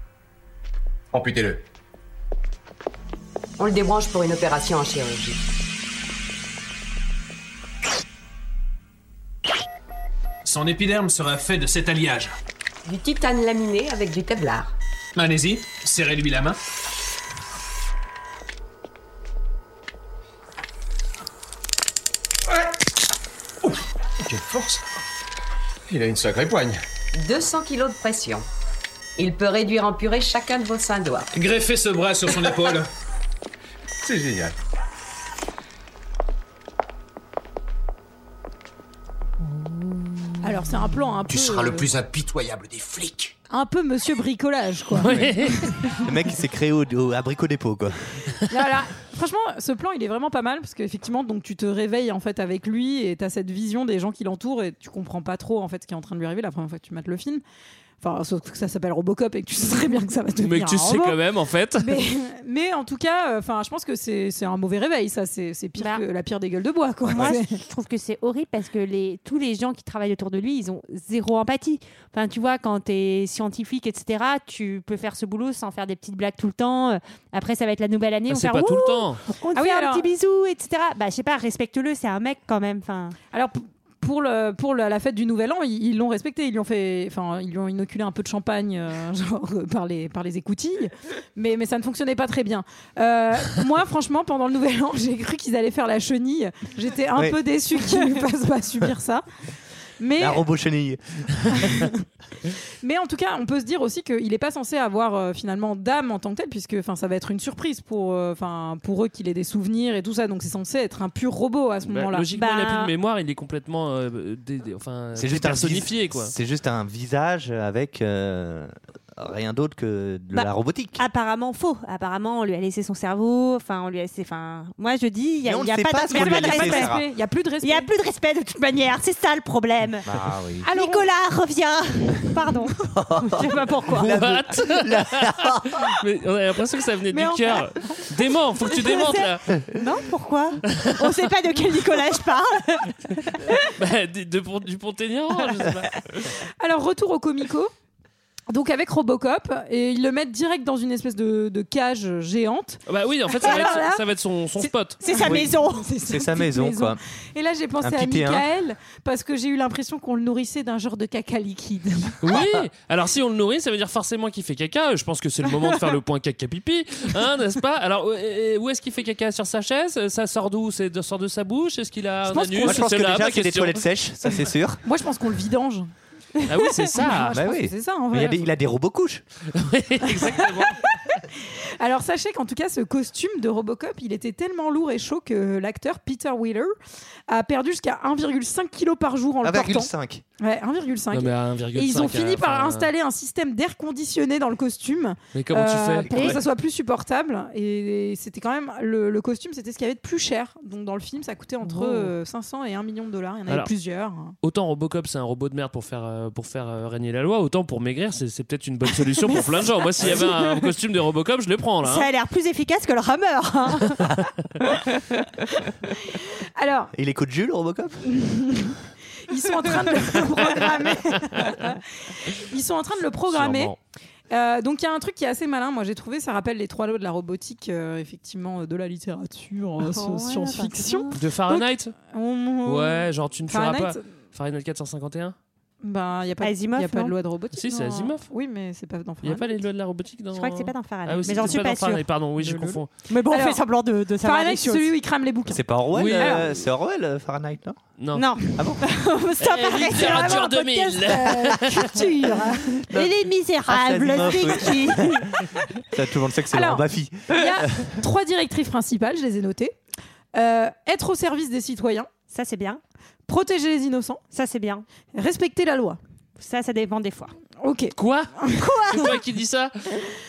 Amputez-le. On le débranche pour une opération en chirurgie. Son épiderme sera fait de cet alliage. Du titane laminé avec du Kevlar. Allez-y, serrez-lui la main. Quelle force Il a une sacrée poigne. 200 kilos de pression. Il peut réduire en purée chacun de vos cinq doigts. Greffez ce bras sur son épaule. C'est génial. Alors, c'est un plan un peu. euh, Tu seras le plus impitoyable des flics. Un peu Monsieur Bricolage, quoi. Le mec, il s'est créé au, au abricot dépôt. Quoi. Là, là, franchement, ce plan, il est vraiment pas mal parce qu'effectivement, donc tu te réveilles en fait avec lui et t'as cette vision des gens qui l'entourent et tu comprends pas trop en fait ce qui est en train de lui arriver la première fois que tu mates le film. Enfin, sauf que ça s'appelle Robocop et que tu sais très bien que ça va devenir. Mais tu un sais robot. quand même, en fait. Mais, mais en tout cas, euh, enfin, je pense que c'est c'est un mauvais réveil, ça. C'est c'est pire que la pire des gueules de bois, quoi. Moi, C'est- je trouve que c'est horrible parce que les, tous les gens qui travaillent autour de lui, ils ont zéro empathie. Enfin, tu vois, quand tu es scientifique, etc., tu peux faire ce boulot sans faire des petites blagues tout le temps. Euh, Après, ça va être la nouvelle année. Ah, on c'est fait pas tout le Wouh temps. On te Ah oui, fait alors- un petit bisou, etc. Bah, je sais pas, respecte-le, c'est un mec quand même. Enfin, Alors p- pour le pour la, la fête du Nouvel An, ils ils l'ont respecté, ils lui ont fait, enfin, ils lui ont inoculé un peu de champagne, euh, genre euh, par les par les écoutilles, mais mais ça ne fonctionnait pas très bien. Euh, moi, franchement, pendant le Nouvel An, j'ai cru qu'ils allaient faire la chenille. J'étais un Ouais. peu déçue qu'ils ne fassent pas subir ça. Mais La robot chenille. mais en tout cas, on peut se dire aussi qu'il n'est pas censé avoir euh, finalement d'âme en tant que tel, puisque enfin ça va être une surprise pour euh, enfin pour eux qu'il ait des souvenirs et tout ça, donc c'est censé être un pur robot à ce Bah, moment-là. logiquement, il a plus de mémoire, il est complètement euh, dé- dé- enfin, C'est juste un personnifié, vis- quoi. C'est juste un visage avec euh, rien d'autre que de Bah, la robotique. apparemment faux. Apparemment, on lui a laissé son cerveau. Enfin, on lui a laissé. Enfin, moi, je dis, il y a, Mais on il y a ne sait pas, pas de- ce il y a qu'on lui pas a de laissé, respect. Sarah. Il n'y a plus de respect. Il y a plus de respect de toute manière. C'est ça le problème. Ah oui. Alors, on- Nicolas, reviens. Pardon. je sais pas pourquoi. What Mais on a l'impression que ça venait Mais du en cœur. Dément, faut que tu démentes là. Non, pourquoi On sait pas de quel Nicolas je parle. Bah, des- de Pont- du pont je sais pas. Alors, retour au Comico. Donc avec Robocop, et ils le mettent direct dans une espèce de, de cage géante. Bah oui, en fait, ça va Alors là- être, ça va être son, son spot. C'est sa Oui. maison. C'est sa maison, quoi. Et là, j'ai pensé Un à petit T1. Michael, parce que j'ai eu l'impression qu'on le nourrissait d'un genre de caca liquide. Oui. Alors si on le nourrit, ça veut dire forcément qu'il fait caca. Je pense que c'est le moment de faire le point caca pipi, hein, n'est-ce pas Alors euh, euh, où est-ce qu'il fait caca sur sa chaise Ça sort d'où C'est de- sort de sa bouche Est-ce qu'il a un pense anus Moi, je pense que C'est là, déjà, ma c'est des question. toilettes sèches, ça c'est sûr. Moi, je pense qu'on le vidange. Ah oui, c'est ça. Moi, je bah pense oui. que c'est ça, en Mais il, vrai. y a des, il a des robots couches. Oui, Exactement. Alors sachez qu'en tout cas, ce costume de Robocop, il était tellement lourd et chaud que l'acteur Peter Wheeler a perdu jusqu'à 1,5 kg par jour en le portant. 1,5. Ouais, 1,5. Non, mais à 1,5, Et ils ont euh, fini par enfin, installer un système d'air conditionné dans le costume. Mais comment Euh, tu Pour fais que ça soit plus supportable. Et c'était quand même. Le, le costume, c'était ce qu'il y avait de plus cher. Donc dans le film, ça coûtait entre Wow. euh, 500 et 1 million de dollars. Il y en avait Alors. plusieurs. hein. Autant Robocop, c'est un robot de merde pour faire, euh, pour faire euh, régner la loi, autant pour maigrir, c'est c'est peut-être une bonne solution pour plein de gens. Moi, s'il y avait un costume de Robocop, je le prends là. Ça hein. a l'air plus efficace que le hammer. hein. Alors, Et les coups de Jules, Robocop ils sont en train de le programmer. ils sont en train de le programmer. Sûrement. Euh, donc il y a un truc qui est assez malin, moi j'ai trouvé, ça rappelle les trois lots de la robotique, euh, effectivement, euh, de la littérature, euh, Oh, ouais, science-fiction. De Fahrenheit On- Ouais, genre tu ne feras Fahrenheit, pas. Fahrenheit 451 ben il n'y a pas, Asimov, y a pas de non loi de robotique. Si, c'est non. Asimov. Oui, mais c'est pas Hein. dans Il n'y a Fahrenheit. pas les lois de la robotique dans. Je crois que c'est pas dans Fahrenheit. Ah oui, mais c'était j'en suis pas, sûre. Fahrenheit, pardon, oui, je Le- le- confonds. Mais bon, on Alors, fait semblant de, de savoir Fahrenheit, des choses. celui où il crame les bouquins. C'est pas Orwell Oui, euh, alors- C'est Orwell, euh, Fahrenheit, non Non. Non. Ah bon Ça Eh, paraît littérature vraiment un 2000. podcast, euh, culture. Et les misérables, Ah, c'est c'est qui Ça, tout le monde sait que c'est Alors- Laurent Baffy. Il y a trois directrices principales, je les ai notées. Euh, être au service des citoyens, Ça, c'est bien. protéger les innocents, Ça, c'est bien. respecter la loi. Ça, ça dépend des fois. Ok. Quoi C'est toi qui dis ça